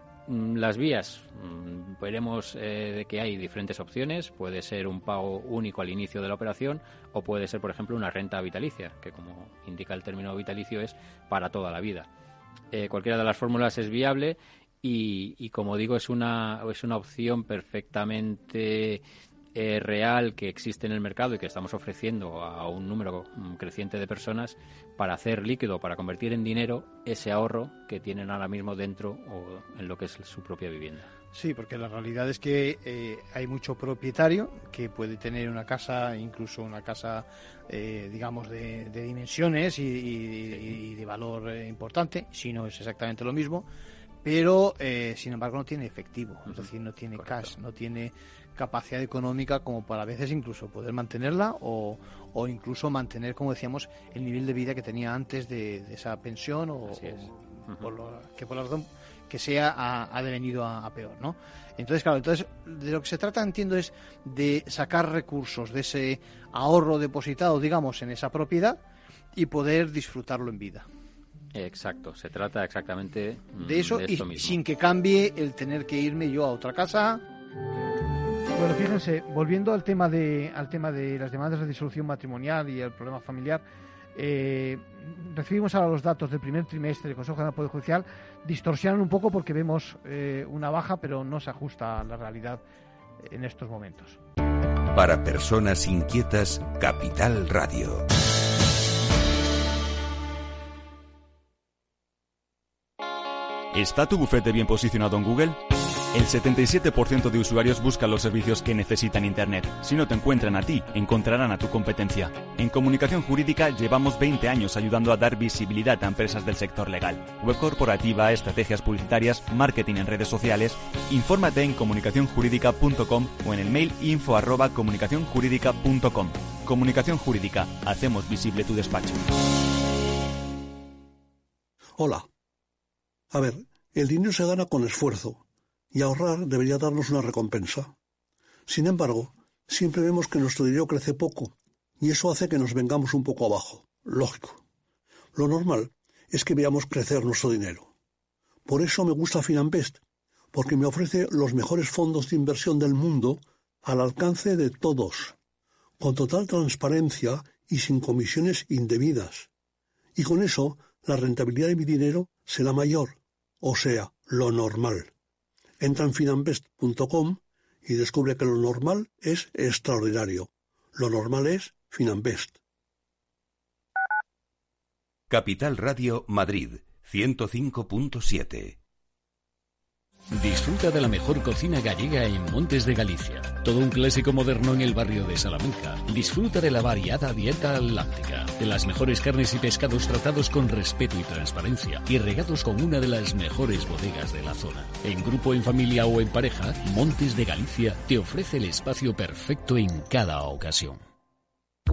Mm, las vías, mm, veremos eh, de que hay diferentes opciones. Puede ser un pago único al inicio de la operación o puede ser, por ejemplo, una renta vitalicia, que como indica el término vitalicio es para toda la vida. Eh, cualquiera de las fórmulas es viable y, como digo, es una, es una opción perfectamente eh, real que existe en el mercado y que estamos ofreciendo a un número creciente de personas para hacer líquido, para convertir en dinero ese ahorro que tienen ahora mismo dentro o en lo que es su propia vivienda. Sí, porque la realidad es que eh, hay mucho propietario que puede tener una casa, incluso una casa, eh, digamos, de, dimensiones y, de valor importante, si no es exactamente lo mismo, pero sin embargo no tiene efectivo, es decir, no tiene cash, no tiene capacidad económica como para a veces incluso poder mantenerla o, o incluso mantener, como decíamos, el nivel de vida que tenía antes de, esa pensión o, que por la razón que sea ha, devenido a, peor, ¿no? Entonces, claro, entonces de lo que se trata, entiendo, es de sacar recursos de ese ahorro depositado, digamos, en esa propiedad y poder disfrutarlo en vida. Exacto, se trata exactamente mm, de eso y sin que cambie el tener que irme yo a otra casa bueno, fíjense, volviendo al tema de, al tema de las demandas de disolución matrimonial y el problema familiar, eh, recibimos ahora los datos del primer trimestre del Consejo General del Poder Judicial, distorsionan un poco porque vemos eh, una baja, pero no se ajusta a la realidad en estos momentos. Para personas inquietas, Capital Radio. ¿Está tu bufete bien posicionado en Google? El 77% de usuarios buscan los servicios que necesitan Internet. Si no te encuentran a ti, encontrarán a tu competencia. En comunicación jurídica llevamos 20 años ayudando a dar visibilidad a empresas del sector legal. Web corporativa, estrategias publicitarias, marketing en redes sociales. Infórmate en comunicacionjurídica.com o en el mail info arroba. Comunicación Jurídica. Hacemos visible tu despacho. Hola. A ver, el dinero se gana con esfuerzo y ahorrar debería darnos una recompensa. Sin embargo, siempre vemos que nuestro dinero crece poco y eso hace que nos vengamos un poco abajo. Lógico. Lo normal es que veamos crecer nuestro dinero. Por eso me gusta Finanbest, porque me ofrece los mejores fondos de inversión del mundo al alcance de todos, con total transparencia y sin comisiones indebidas. Y con eso, la rentabilidad de mi dinero será mayor, o sea, lo normal. Entra en finambest.com y descubre que lo normal es extraordinario. Lo normal es Finambest. Capital Radio Madrid 105.7 Disfruta de la mejor cocina gallega en Montes de Galicia. Todo un clásico moderno en el barrio de Salamanca. Disfruta de la variada dieta atlántica, de las mejores carnes y pescados tratados con respeto y transparencia y regados con una de las mejores bodegas de la zona. En grupo, en familia o en pareja, Montes de Galicia te ofrece el espacio perfecto en cada ocasión.